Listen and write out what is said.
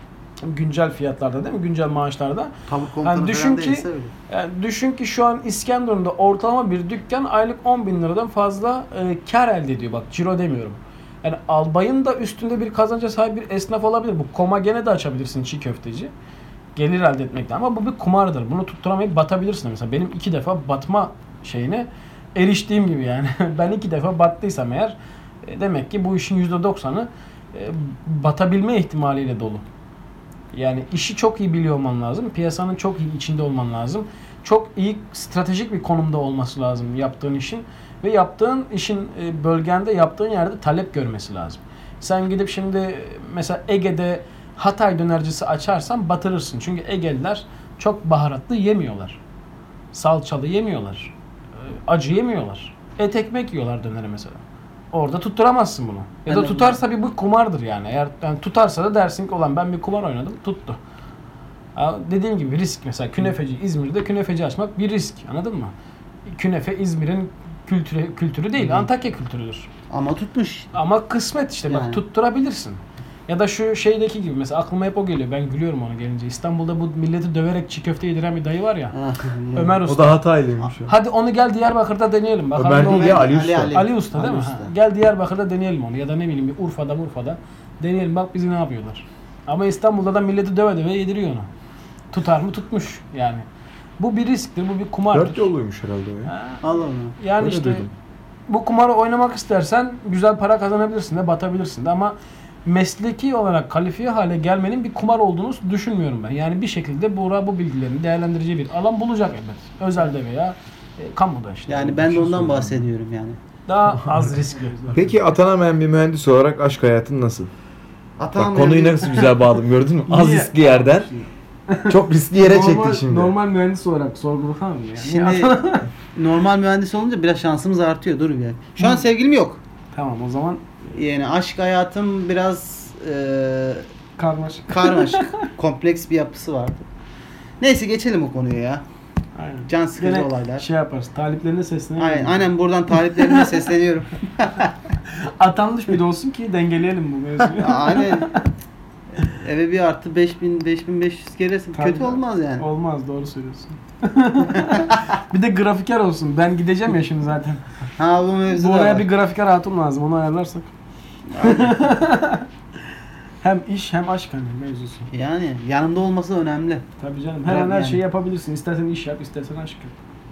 Güncel fiyatlarda değil mi? Güncel maaşlarda. Tabur komutanı Yani düşün falan ki- değilse Yani düşün ki şu an İskenderun'da ortalama bir dükkan aylık 10 bin liradan fazla e, kar elde ediyor. Bak ciro demiyorum. Yani albayın da üstünde bir kazanca sahip bir esnaf olabilir. Bu koma gene de açabilirsin çiğ köfteci. gelir elde etmekte. Ama bu bir kumardır. Bunu tutturamayıp batabilirsin. Mesela benim iki defa batma şeyine eriştiğim gibi yani. ben iki defa battıysam eğer e, demek ki bu işin %90'ı e, batabilme ihtimaliyle dolu. Yani işi çok iyi biliyor olman lazım. Piyasanın çok iyi içinde olman lazım. Çok iyi stratejik bir konumda olması lazım yaptığın işin. Ve yaptığın işin e, bölgende yaptığın yerde talep görmesi lazım. Sen gidip şimdi e, mesela Ege'de Hatay dönercisi açarsan batırırsın. Çünkü Egeliler çok baharatlı yemiyorlar. Salçalı yemiyorlar. E, Acı yemiyorlar. Et ekmek yiyorlar döneri mesela. Orada tutturamazsın bunu. Ya da Evet. tutarsa bir bu kumardır yani. Eğer yani tutarsa da dersin ki olan ben bir kumar oynadım tuttu. Ya dediğim gibi risk mesela künefeci İzmir'de künefeci açmak bir risk anladın mı? Künefe İzmir'in kültürü, kültürü değil Antakya kültürüdür. Ama tutmuş. Ama kısmet işte bak Yani. tutturabilirsin. Ya da şu şeydeki gibi mesela aklıma hep o geliyor. Ben gülüyorum ona gelince. İstanbul'da bu milleti döverek çiğ köfte yediren bir dayı var ya. Ah, Ömer O Usta. da Hataylıymış. ya. Hadi onu gel Diyarbakır'da deneyelim. Bakalım Ömer ne değil oluyor. ya Ali Usta. Ali Usta değil Ali mi? Usta. Ha, Gel Diyarbakır'da deneyelim onu ya da ne bileyim bir Urfa'da Urfa'da deneyelim bak bizi ne yapıyorlar. Ama İstanbul'da da milleti döve döve yediriyor onu. Tutar mı tutmuş yani. Bu bir risktir, bu bir kumardır. Dört yoluymuş herhalde o ya. Ha, Al onu. Yani Öyle işte duydum. bu kumarı oynamak istersen güzel para kazanabilirsin de batabilirsin de ama mesleki olarak kalifiye hale gelmenin bir kumar olduğunu düşünmüyorum ben. Yani bir şekilde Buğra bu bilgilerini değerlendireceği bir alan bulacak elbet. Özelde veya e, kamuda işte. Yani ben de ondan bahsediyorum yani. Daha az riskli. Peki atanamayan bir mühendis olarak aşk hayatın nasıl? Atam Bak konuyu nasıl güzel bağladım gördün mü? Az Niye? riskli yerden çok riskli yere çektik şimdi. mühendis olarak sorgulatamam ya. Şimdi normal mühendis olunca biraz şansımız artıyor. Dur bir dakika. Şu an sevgilim yok. tamam o zaman Yani aşk hayatım biraz e, karmaşık. karmaşık. kompleks bir yapısı vardı. Neyse geçelim o konuya ya. Aynen. Can sıkıcı Gene olaylar. Şey yaparız. Taliplerine seslenelim. Aynen, aynen buradan taliplerime sesleniyorum. Atanmış bir de olsun ki dengeleyelim bu mevzuyu. aynen. Eve bir artı 5000 5500 gelirsin. Tabii. Kötü olmaz yani. Olmaz doğru söylüyorsun. bir de grafiker olsun. Ben gideceğim ya şimdi zaten. Ha bu mevzu Bu da oraya var. bir grafiker hatun lazım. Onu ayarlarsak. hem iş hem aşk hani mevzusu. Yani yanımda olması önemli. Tabii canım. Her Tabii an her yani. şeyi yapabilirsin. İstersen iş yap, istersen aşk